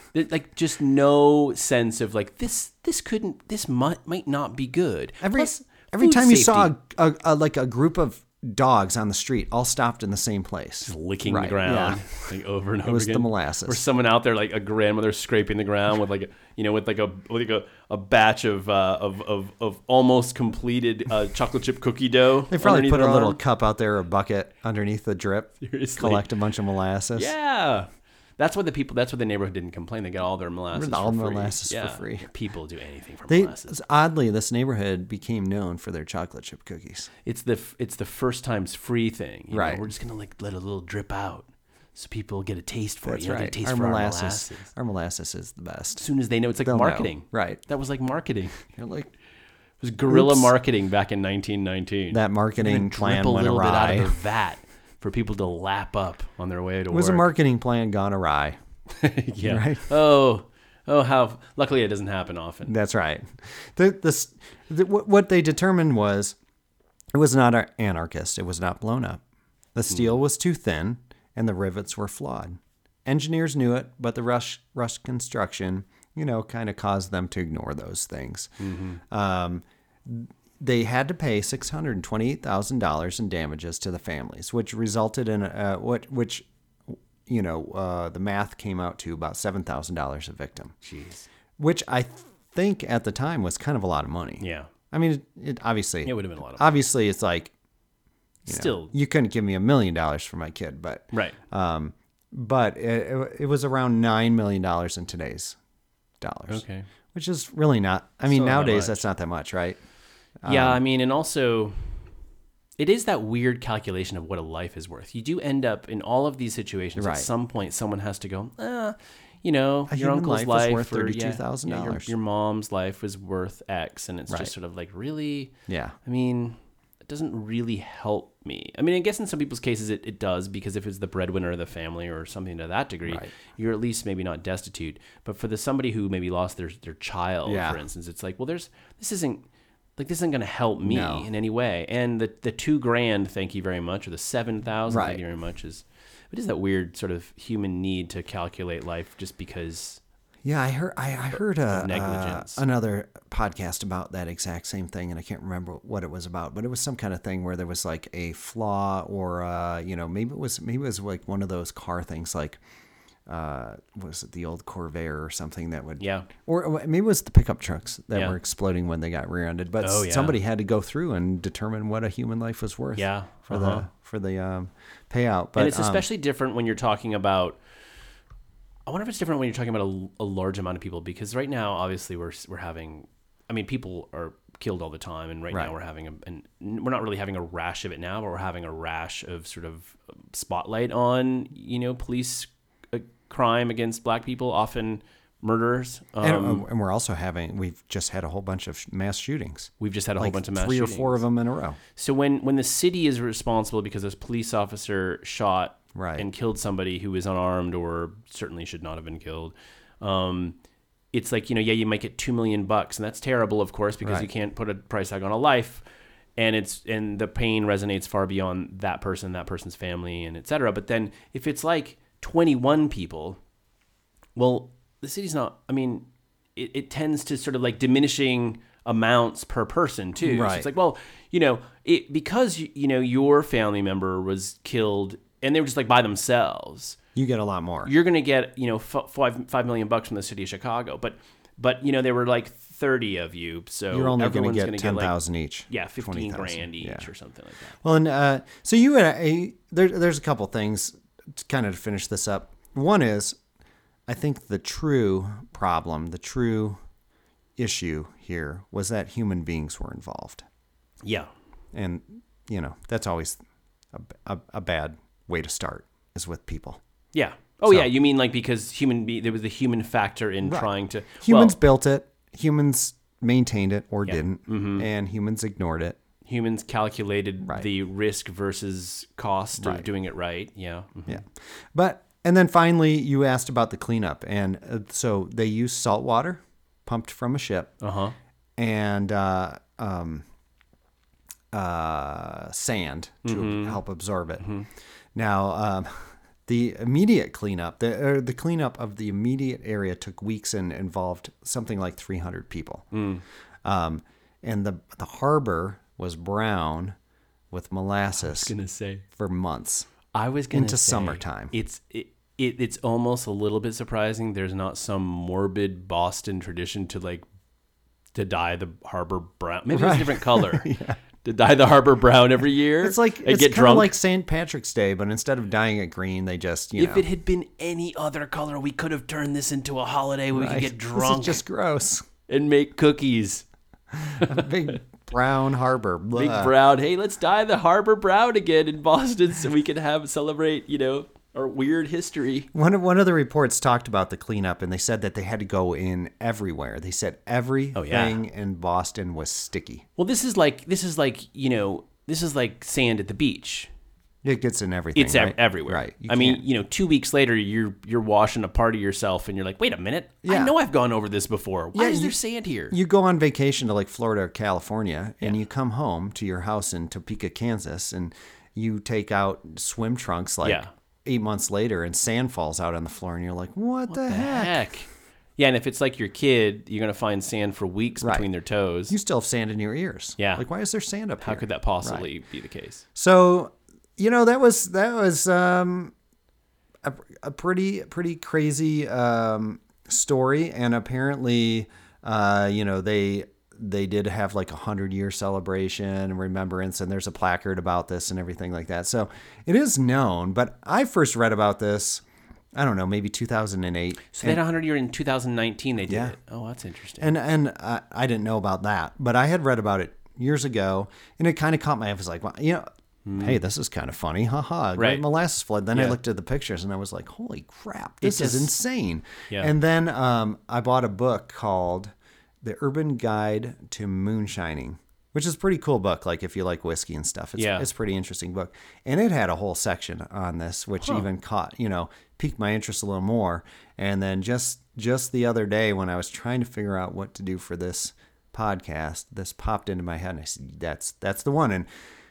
There- like just no sense of like this this couldn't this might might not be good. Every Plus, every food time you safety saw a, a, a like a group of dogs on the street, all stopped in the same place. licking Right, the ground like over and over was the again. molasses. Or someone out there like a grandmother scraping the ground with like a, you know with like a with like a, a batch of, uh, of of of almost completed uh, chocolate chip cookie dough. They probably underneath put their a little arm. cup out there, or a bucket underneath the drip, Seriously. collect a bunch of molasses. Yeah. That's why the people. That's why the neighborhood didn't complain. They got all their molasses. All for free. molasses for yeah. free. People do anything for They, molasses. oddly, this neighborhood became known for their chocolate chip cookies. It's the f- it's the first times free thing. you know? Right. We're just gonna like let a little drip out, so people get a taste for it. You know, get a taste Our for molasses, our molasses. our molasses is the As best. soon as they know, it's like know. marketing. Right. That was like marketing. It You're like was guerrilla Oops. marketing back in 1919. that marketing And drip plan a went little bit out awry. of the It vat for people to lap up on their way to was a work. marketing plan gone awry. yeah. right? Oh, oh, how. Luckily, it doesn't happen often. That's right. The, this, the, what what they determined was it was not an anarchist. It was not blown up. The steel was too thin and the rivets were flawed. Engineers knew it, but the rush, rush construction, you know, kind of caused them to ignore those things. Um, they had to pay six hundred twenty-eight thousand dollars in damages to the families, which resulted in uh, what which, you know, uh, the math came out to about seven thousand dollars a victim Jeez. which I think at the time was kind of a lot of money. Yeah. I mean, it, it obviously It would have been a lot of. obviously it's like Still. you couldn't give me a million dollars for my kid, but Right. um, but it, it, it was around nine million dollars in today's dollars, Okay. which is really not. I mean, Still not that nowadays much. that's not that much, right? Yeah, Um, I mean, and also, it is that weird calculation of what a life is worth. You do end up in all of these situations. Right. At some point, someone has to go, ah, you know, your human uncle's life is life, worth or, yeah, $32,000. yeah, your- your mom's life was worth X, and it's Right. just sort of like, really? Yeah, I mean, it doesn't really help me. I mean, I guess in some people's cases it, it does because if it's the breadwinner of the family or something to that degree, Right. you're at least maybe not destitute. But for the somebody who maybe lost their their child, Yeah. for instance, it's like, well, there's this isn't like this isn't going to help me No. in any way. And the the two grand, thank you very much, or the seven thousand, Right. thank you very much, is it is that weird sort of human need to calculate life just because. yeah. I heard I, I heard a, uh, negligence. another podcast about that exact same thing, and I can't remember what it was about, but it was some kind of thing where there was like a flaw, or uh, you know, maybe it was maybe it was like one of those car things, like uh, was it the old Corvair or something that would Yeah. or or maybe it was the pickup trucks that Yeah. were exploding when they got rear-ended but Oh, yeah. somebody had to go through and determine what a human life was worth Yeah, for uh-huh. the for the um, payout but and it's um, especially different when you're talking about. I wonder if it's different when you're talking about a, a large amount of people because right now, obviously, we're we're having. I mean, people are killed all the time, and right, Right. now we're having a, an, we're not really having a rash of it now, but we're having a rash of sort of um, spotlight on you know police uh, crime against black people, often murders. and, Um, and we're also having we've just had a whole bunch of sh- mass shootings we've just had a like whole bunch of mass three shootings. or four of them in a row So when when the city is responsible because this police officer shot Right. and killed somebody who was unarmed or certainly should not have been killed, um, it's like you know yeah you might get two million bucks and that's terrible of course because you Right. can't put a price tag on a life, and it's and the pain resonates far beyond that person that person's family and etc. But then if it's like twenty one people well, the city's not. I mean, it, it tends to sort of like diminishing amounts per person too. So Right. it's like, well, you know, it because you, you know your family member was killed and they were just like by themselves. you get a lot more You're gonna get you know f- five five million bucks from the city of Chicago, but but you know there were like thirty of you, so you're only going to everyone's get gonna ten like, thousand each. yeah, fifteen 20,000, grand each yeah. or something like that. Well, and uh, so you had a there, there's a couple things to kind of finish this up. One is, I think the true problem, the true issue here was that human beings were involved, Yeah, and you know that's always a, a, a bad way to start is with people. yeah. Oh So- yeah, you mean like because human be there was the human factor in trying to Humans well, built it, humans maintained it or didn't, Mm-hmm. and humans ignored it. humans calculated Right. the risk versus cost Right. of doing it right. Yeah. Mhm. Yeah. But And then finally, you asked about the cleanup, and uh, so they use salt water pumped from a ship Uh huh. and uh, um, uh, sand to help absorb it. Now, um, the immediate cleanup, the or the cleanup of the immediate area took weeks and involved something like 300 people. Um, and the the harbor was brown with molasses Gonna say. for months. I was gonna Into say, summertime. It's it, it it's almost a little bit surprising. There's not some morbid Boston tradition to like to dye the harbor brown. Maybe it's a different color. To dye the harbor brown every year. It's like and it's get kind of drunk. like St. Patrick's Day, but instead of dyeing it green, they just you if know it had been any other color, we could have turned this into a holiday where we could like, get drunk This is just gross. and make cookies. Big brown harbor. Big blah. brown. Hey, let's dye the harbor brown again in Boston so we can have celebrate, you know, our weird history. One of, one of the reports talked about the cleanup, and they said that they had to go in everywhere. They said everything Oh, yeah. in Boston was sticky. Well, this is like this is like you know this is like sand at the beach. It gets in everything. It's ev- right? everywhere. Right. You I mean, can't- you know, two weeks later, you're you're washing a part of yourself, and you're like, wait a minute, I Yeah. know I've gone over this before. Why Yeah, is you- there sand here? you go on vacation to like Florida or California, and you come home to your house in Topeka, Kansas, and you take out swim trunks like Yeah. eight months later, and sand falls out on the floor, and you're like, what, the, heck? Heck. Yeah, and if it's like your kid, you're gonna find sand for weeks between their toes. You still have sand in your ears. Yeah. Like, why is there sand up How here? could that possibly be the case? So, you know, that was that was um, a, a pretty pretty crazy um, story, and apparently, uh, you know, they they did have like a hundred year celebration and remembrance, and there's a placard about this and everything like that. So it is known, but I first read about this. I don't know, maybe 2008, So they had a hundred year in 2019. They did Yeah. it. Oh, that's interesting. and and I, I didn't know about that, but I had read about it years ago, and it kind of caught my eye. I was like, well, you know, hey, this is kind of funny, haha. Great Hmm. Right. molasses flood. Then Yeah. I looked at the pictures and I was like, holy crap, this It is just- insane. Yeah. And then um, I bought a book called The Urban Guide to Moonshining. Which is a pretty cool book. Like if you like whiskey and stuff, it's, Yeah. it's a pretty interesting book. And it had a whole section on this, which even caught you know piqued my interest a little more. And then just just the other day when I was trying to figure out what to do for this podcast, this popped into my head, and I said, "That's that's the one." And